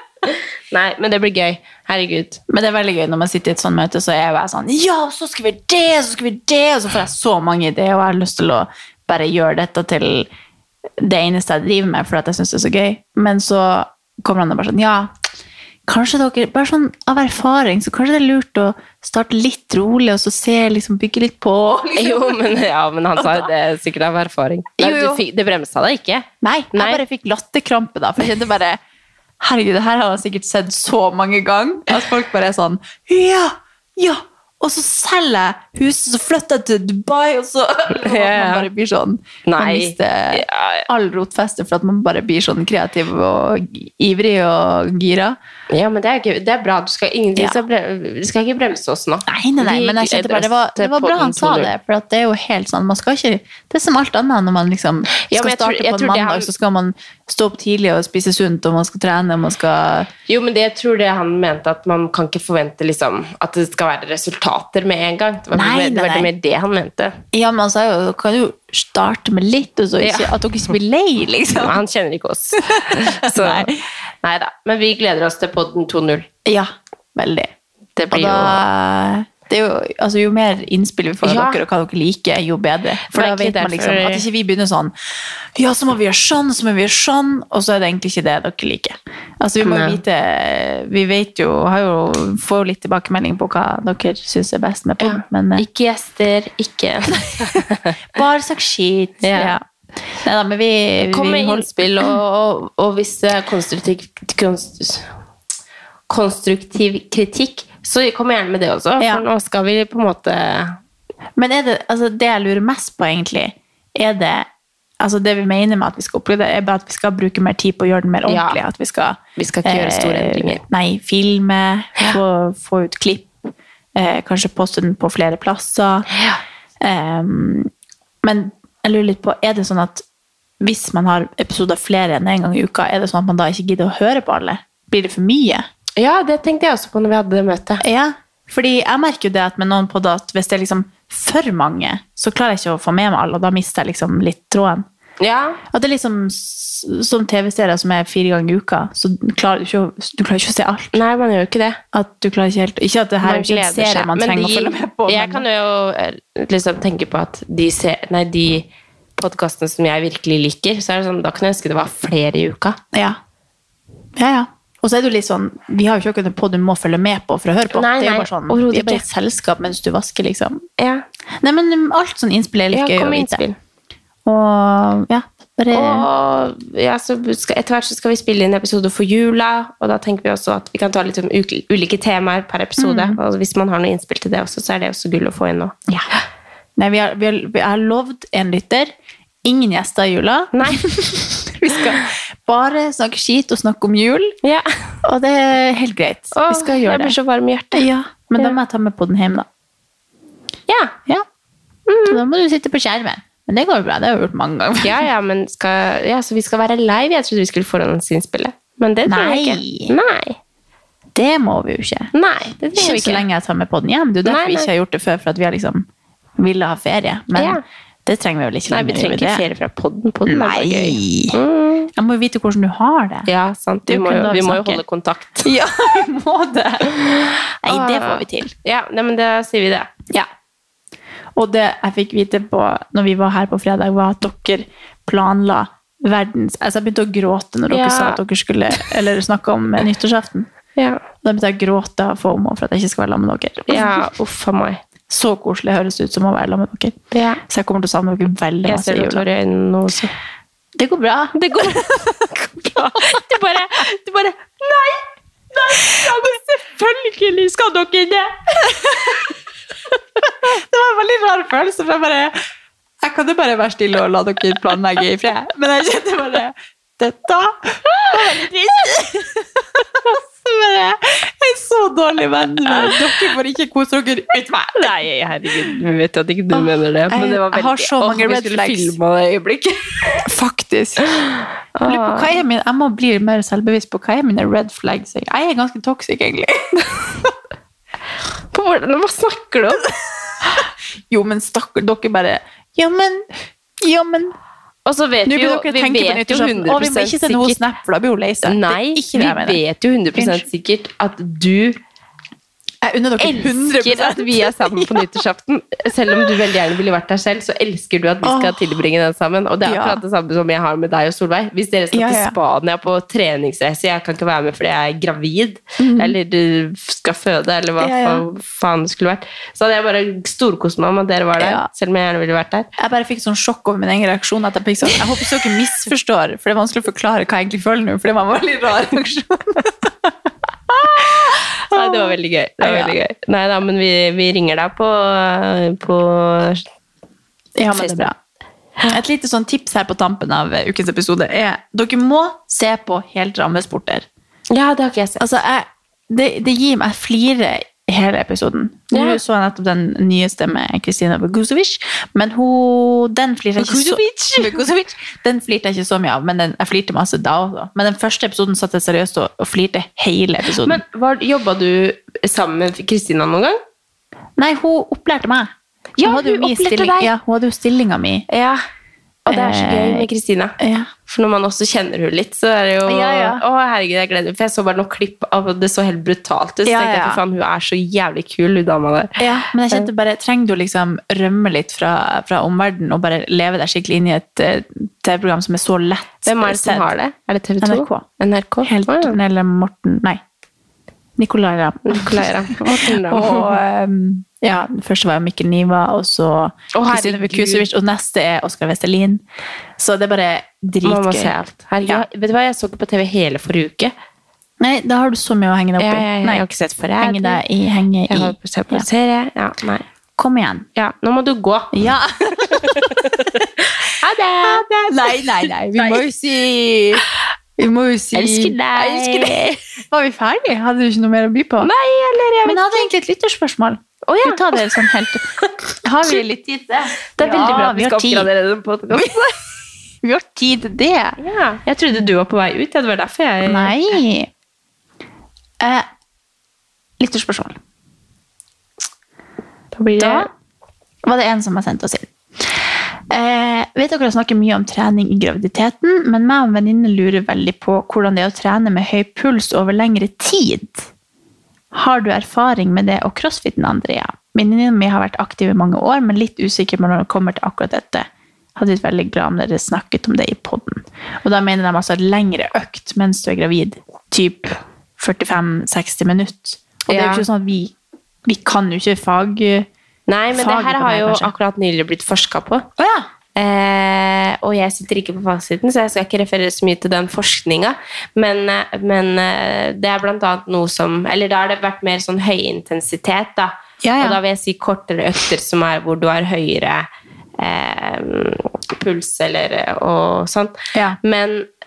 Nei, men det blir gøy. Herregud. Men det er veldig gøy når man sitter i et sånt møte, så er jeg bare sånn, ja, og så skal vi det, og så skal vi det, og så får jeg så mange ideer, og jeg har lyst til å bare gjøre dette til det eneste jeg driver med, fordi at jeg synes det er så gøy. Men så kommer han og bare sånn, ja, kanskje dere, bare sånn av erfaring, så kanskje det er lurt å starte litt rolig, og så se, liksom bygge litt på. Jo, men, ja, men han sa jo det sikkert av erfaring. Nei, Jo, jo. Du fikk, det bremsa deg ikke? Nei, jeg bare fikk latterkrampe da, for jeg kjente bare, herregud, det her har jeg sikkert sett så mange ganger, at folk bare er sånn, ja, ja, og så selger jeg huset, så flytter jeg til Dubai, og så og man bare blir sånn, man Nei. mister all rotfeste for at man bare blir sånn kreativ og ivrig og gira. Ja, men det er, gøy. det er bra. Du skal, ingenting, skal bre- vi skal ikke bremse oss nå. Nei, nei, nei, men jeg kjente bare, det var, det var bra han sa det, for at det er jo helt sånn, man skal ikke, det er som alt annet når man liksom skal Ja, men jeg tror- starte jeg på en tror det mandag, han- så skal man stå opp tidlig og spise sunt, og man skal trene, og man skal... Jo, men det jeg tror det han mente at man kan ikke forvente liksom, at det skal være resultater med en gang. Det var, Nei, det, var nei, nei. mer det han mente. Ja, men han sa jo, dere kan jo starte med litt, og så ikke, Ja. at dere ikke blir lei, liksom. Han kjenner ikke oss. Så, nei. da. Men vi gleder oss til podden 2.0. Ja, veldig. Det Og blir da, jo det er jo, altså, jo mer innspill vi får av Ja. dere, og hva dere liker, jo bedre. For da Virkelig vet man liksom derfor- at ikke vi begynner sånn Ja, så må vi gjøre sånn, så må vi gjøre sånn, og så er det egentlig ikke det dere liker. Altså, vi må jo Nei. vite Vi vet jo, har jo, får jo litt tilbakemelding på hva dere syns er best med podden, men eh, Ikke gjester, ikke bare sagt skit. Ja. Ja. Neida, men vi, Kom vi med innspill, og, og, og hvis det er konstruktiv, konst- konstruktiv kritikk, så kom gjerne med det også. Ja. For nå skal vi på en måte Men er det, altså det jeg lurer mest på, egentlig, er det altså Det vi mener med at vi skal oppleve det, er bare at vi skal bruke mer tid på å gjøre den Ja. mer ordentlig. At vi skal, eh, Vi skal ikke gjøre store endringer. Nei, filme, få, få ut klipp, eh, kanskje poste den på flere plasser. Em, men jeg lurer litt på, er det sånn at hvis man har episoder flere enn én en gang i uka, er det sånn at man da ikke gidder å høre på alle? Blir det for mye? Ja, det tenkte jeg også på når vi hadde det møtet. Ja, fordi jeg merker jo det at med noen podder at hvis det er liksom for mange, så klarer jeg ikke å få med meg alle, og da mister jeg liksom litt tråden. Ja, At det er liksom s- som TV-serier som er fire ganger i uka, så klarer du ikke å, du klarer ikke å se alt. Nei, man gjør jo ikke det. At du klarer ikke helt Ikke at det her er Man ikke en gleder serie seg. man Men trenger de- å følge med på. Jeg men- kan jo eh, liksom tenke på at de, se- nei, de podkastene som jeg virkelig liker, så er det sånn, da kunne jeg ønske det var flere i uka. Ja. Ja, ja. Og så er det jo litt sånn, vi har jo ikke akkurat en podd du må følge med på for å høre på. Nei, det er nei, jo bare sånn, overhodet vi er bare ikke. et selskap mens du vasker, liksom. Nei, men um, alt sånn innspill er Ja, litt gøy kom å med vite. innspill. Og ja, bare... Og ja, så skal, etter hvert så skal vi spille inn episoder for jula, og da tenker vi også at vi kan ta litt om uk- ulike temaer per episode. Mm. Og hvis man har noe innspill til det også, så er det også gull å få inn nå. Nei, vi har, vi har, vi har lovd en lytter. Ingen gjester i jula. Nei. vi skal bare snakke skit og snakke om jul. Og det er helt greit. vi skal gjøre jeg blir det. så varm i hjertet. Ja, men Ja. da må jeg ta med podden hjem, da. Ja. Så da må du sitte på skjermen. Men det går jo bra. Det har jeg gjort mange ganger. Mm. Ja, ja, men skal, ja, så vi skal være live. Jeg trodde vi skulle forhåndsinnspille. Men det tror jeg ikke. Nei. Det må vi jo ikke. Nei, det trenger Ikke vi så ikke. lenge jeg tar med podden hjem. Det er jo derfor Nei, vi nei. ikke har gjort det før, for at vi har liksom ville ha ferie. Men Ja. det trenger vi vel ikke Nei, vi lenger trenger gjør vi ikke det? ferie fra podden. Podden er bare gøy. Mm. Nei! Jeg må jo vite hvordan du har det. Ja, sant. Det Vi må er jo kun jo, da vi vi må jo snakker. holde kontakt. Ja, vi må det. Nei, det får vi til. Ja, nei, men da sier vi det. Ja. Og det jeg fikk vite på når vi var her på fredag, var at dere planla verdens Altså, jeg begynte å gråte når dere Ja. sa at dere skulle Eller snakka om eh, nyttårsaften. Ja, Da begynte jeg å gråte av FOMO for at jeg ikke skal være sammen med dere. ja uff a meg. Så koselig høres det ut som å være sammen med dere. Ja. Så jeg kommer til å savne dere veldig Jeg masse ser i noe jula. tårer i øynene nå også. Det går bra. Det går Du bare, du bare Nei! Nei! Ja, men selvfølgelig skal dere det! Det var en veldig rar følelse, for jeg bare Jeg kan jo bare være stille og la dere planlegge i fred. Men jeg kjente bare Dette var veldig trist. Så bare Jeg er så dårlig venn. men Dere får ikke kose dere ut meg. Nei, herregud, vi vet jo at ikke du mener det. Men jeg- det var jeg veldig har så Åh, mange vi red skulle flags. filme det øyeblikket. Faktisk. Jeg, lurer på, hva er min, jeg må bli mer selvbevisst på hva er mine red flags. Jeg er ganske toxic, egentlig. På hvordan, hva snakker du om? Jo, men stakkar, dere bare Ja, men Ja, men Og så vet Nå vi jo, begynner dere å vi tenke på vet jo nyttårsaften. 100 Å, vi må ikke sende noe sikkert snap, for da blir hun lei seg. Det er Nei, ikke vi det jeg mener. vet jo 100 Unnskyld. sikkert at du Jeg unner dere 100 elsker at vi er sammen på nyttårsaften. Selv om du veldig gjerne ville vært der selv, så elsker du at vi skal Åh. tilbringe den sammen. Og det er Ja. akkurat det samme som jeg har med deg og Solveig. Hvis dere skal Ja, til ja. Spania på treningsreise, jeg kan ikke være med fordi jeg er gravid, eller du skal føde, eller hva Mhm. Ja, ja. fa- faen det skulle vært, så hadde jeg bare storkost meg med at dere var der, Ja. selv om jeg gjerne ville vært der. Jeg bare fikk sånn sjokk over min egen reaksjon. At jeg, fikk sånn, jeg håper så dere misforstår, for det er vanskelig å forklare hva jeg egentlig føler nå. For det var en veldig rar reaksjon. Nei, det var veldig gøy. Det var Ja. veldig gøy. Nei da, men vi, vi ringer deg på, på Ja, men det er bra. Et lite sånn tips her på tampen av eh, ukens episode er dere må se på helrammesporter. Ja, det har ikke jeg sett. Altså, jeg, det, det gir meg flire i hele episoden. Nå Ja. så jeg nettopp den nyeste med Kristina Bogusovic, men hun, den flirte jeg ikke så Bogusovic. Den flirte jeg ikke så mye av, men den, jeg flirte masse da også. Men den første episoden satt jeg seriøst og, og flirte hele episoden. Men var, jobba du sammen med Kristina noen gang? Nei, hun opplærte meg. Hun Ja, hadde jo hun min opplærte stilling- deg. Ja, hun hadde jo stillinga mi. Ja. Og det er så gøy Eh, med Kristina. ja. For når man også kjenner hun litt, så er det jo Ja, ja. Å, herregud, jeg gleder meg. For jeg så bare noen klipp av og det så helt brutalt ut. Så Ja, tenkte jeg, ja. fy faen, hun er så jævlig kul, hun dama der. Ja, men jeg kjente bare, trenger du liksom rømme litt fra, fra omverdenen og bare leve deg skikkelig inn i et eh, TV-program som er så lett Hvem er det som sett? har det? Er det TV 2? NRK. NRK? Helt Å, ja. Pernille Morten Nei. Nicolai Ramm. Nicolai Ramm. Morten Ramm. og ehm, ja, den første var jo Mikkel Niva, og så Kristine herregud. Bukusevic, og neste er Oskar Vestelin. Så det er bare Man må dritgøy. se alt. Herregud, Ja. Vet du hva, jeg så ikke på TV hele forrige uke. Nei, da har du så mye å henge deg opp i. Ja, ja, ja, Nei, jeg har ikke sett Forræder. Henge deg i, henge Jeg har i. sett på Ja. en serie. Ja, nei. Kom igjen. Ja, nå må du gå. Ja. Ha det! Nei, nei, nei. Vi må jo si Vi må jo si Elsker deg. Jeg elsker deg. Var vi ferdige? Hadde du ikke noe mer å by på? Nei, eller jeg Men jeg hadde egentlig et lytterspørsmål. Oh, ja. Vi tar det sånn helt Har vi litt tid til det? Det er veldig bra at vi skal tid. oppgradere den podkasten. Vi har tid til det. Ja, jeg trodde du var på vei ut. ja, Det var derfor jeg Nei. Eh, lytterspørsmål. Da blir det Da var det en som har sendt oss inn. Eh, vet dere jeg snakker mye om trening i graviditeten, men meg og en venninne lurer veldig på hvordan det er å trene med høy puls over lengre tid. Har du erfaring med det og crossfiten, Andrea? Venninnen min har vært aktiv i mange år, men litt usikker på når det kommer til akkurat dette. Hadde vært veldig glad om dere snakket om det i podden. Og da mener de altså lengre økt mens du er gravid. Typ 45-60 minutter. Og det er Ja. jo ikke sånn at vi, vi kan jo ikke fag... eh, Nei, men det her har jo akkurat nylig blitt forska på. Eh, og jeg sitter ikke på fasiten, så jeg skal ikke referere så mye til den forskninga. Men, eh, men eh, det er blant annet noe som Eller da har det vært mer sånn høyintensitet, da. Og da vil jeg si kortere økter som er hvor du har høyere eh, puls eller og sånn. Men